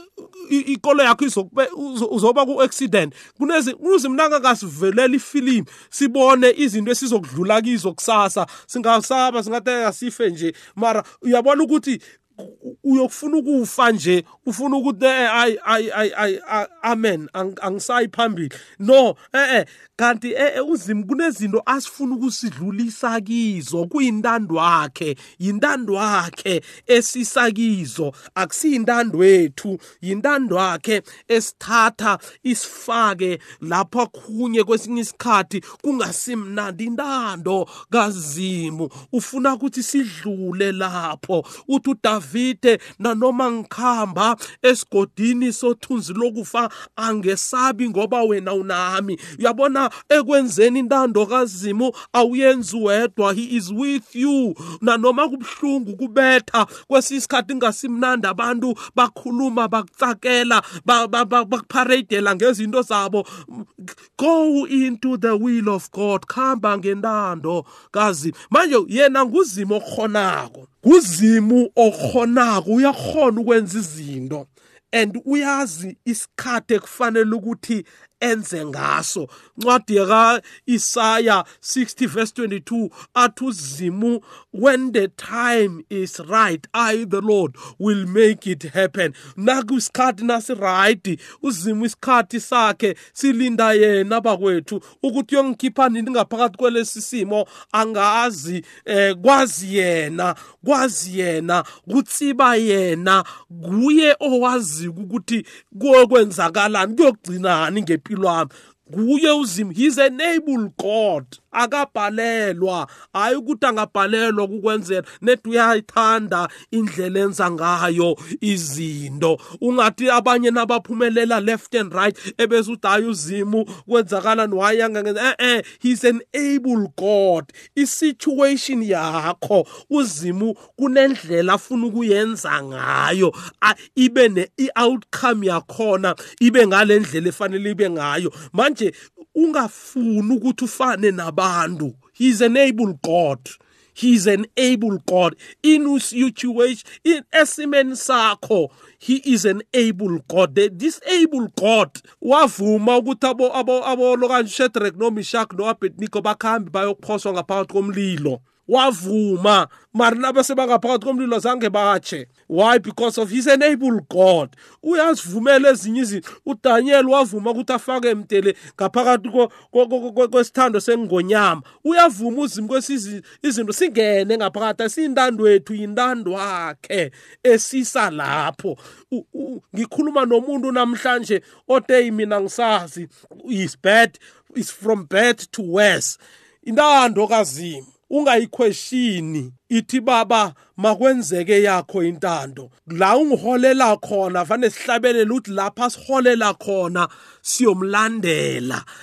ikolo yakho uzoba ku-accident kunezi uzimnanga kasivelela ifilimu sibone izinto esizokudlula kizo kusasa singasaba singathi asife nje mara uyabona ukuthi uyokufuna ukufa nje ufuna ukuthi ay ay ay amen angisayi phambili. No eh eh kanti eh uzimo kunezinto asifuna ukusidlulisa kizo kuyintando yakhe yintando yakhe esisakizo akusiyintando yethu yintando yakhe esithatha isifake lapha khunye kwesinye isikhathi kungasimnandi intando kazimu. Ufuna ukuthi sidlule lapho uthi uDavide nanoma ngikhamba esigodini sothunzi lokufa angesabi ngoba wena unami. Uyabona ekwenzeni intando kazimu awuyenzi wedwa he is with you. Nanoma kubhlungu kubetha kwesisikhathi ngasimnandi abantu bakhuluma bakutsakela bakupharadela ngezinto zabo. Go into the will of God khamba ngentando kazimu. Manje yena nguzimo okhonako. Kuzimu okhonako uyakhona ukwenza izinto and uyazi isikhathi ekufanele ukuthi enze ngaso. Ncwadi yaka Isaya 60 verse 22 athi uzimu when the time is right i the lord will make it happen. Nakusikhathi nasi right uzimu isikhathi sakhe silinda yena bakwethu ukuthi uyongikhipha nini ngaphakathi kwelesi simo. Angazi eh kwazi yena kwazi yena kutsiba yena kuye owazi ukuthi kuyokwenzakalani kuyogcinani ngempilo yami. Nguye uzimo he's an able god. Akabhalelwa. Hayi ukuthi angabhalelwa kukwenzela. Net uyayithanda indlela enza ngayo izinto. Ungathi abanye nabaphumelela left and right ebese uthi hayi uzimu kwenzakala niwayangangenza eh eh he's an able god. I-situation yakho uzimu kunendlela afuna ukuyenza ngayo. Ibe ne-outcome yakhona ibe ngale ndlela efanele ibe ngayo. Manje ungafuni ukuthi ufane nabantu. He's an able god. He's an able god. In situation in esimeni sakho he is an able god. The disable god wavuma ukuthi abo abo abo lokanje Shadrach no Meshach no Abednego bakhambi bayokuphoswa ngaphakathi komlilo. Wavuma. Mari nabase bangaphakathi komlilo zange batshe. Why? Because of he's an able god. Uyazivumela ezinye izinto. Udaniel wavuma ukuthi afake emtele ngaphakathi kwesithando sengonyama. Uyavuma uzima kwesizi izinto singene ngaphakathi asiyintando wethu yintando wakhe esisa lapho. Ngikhuluma nomuntu namhlanje otey mina ngisazi. Is bad is from bad to worse. Intando kazima ungayikhweshini ithi baba makwenzeke yakho intando. La ungiholela khona fanele sihlabelele ukuthi lapha siholela khona siyomlandela.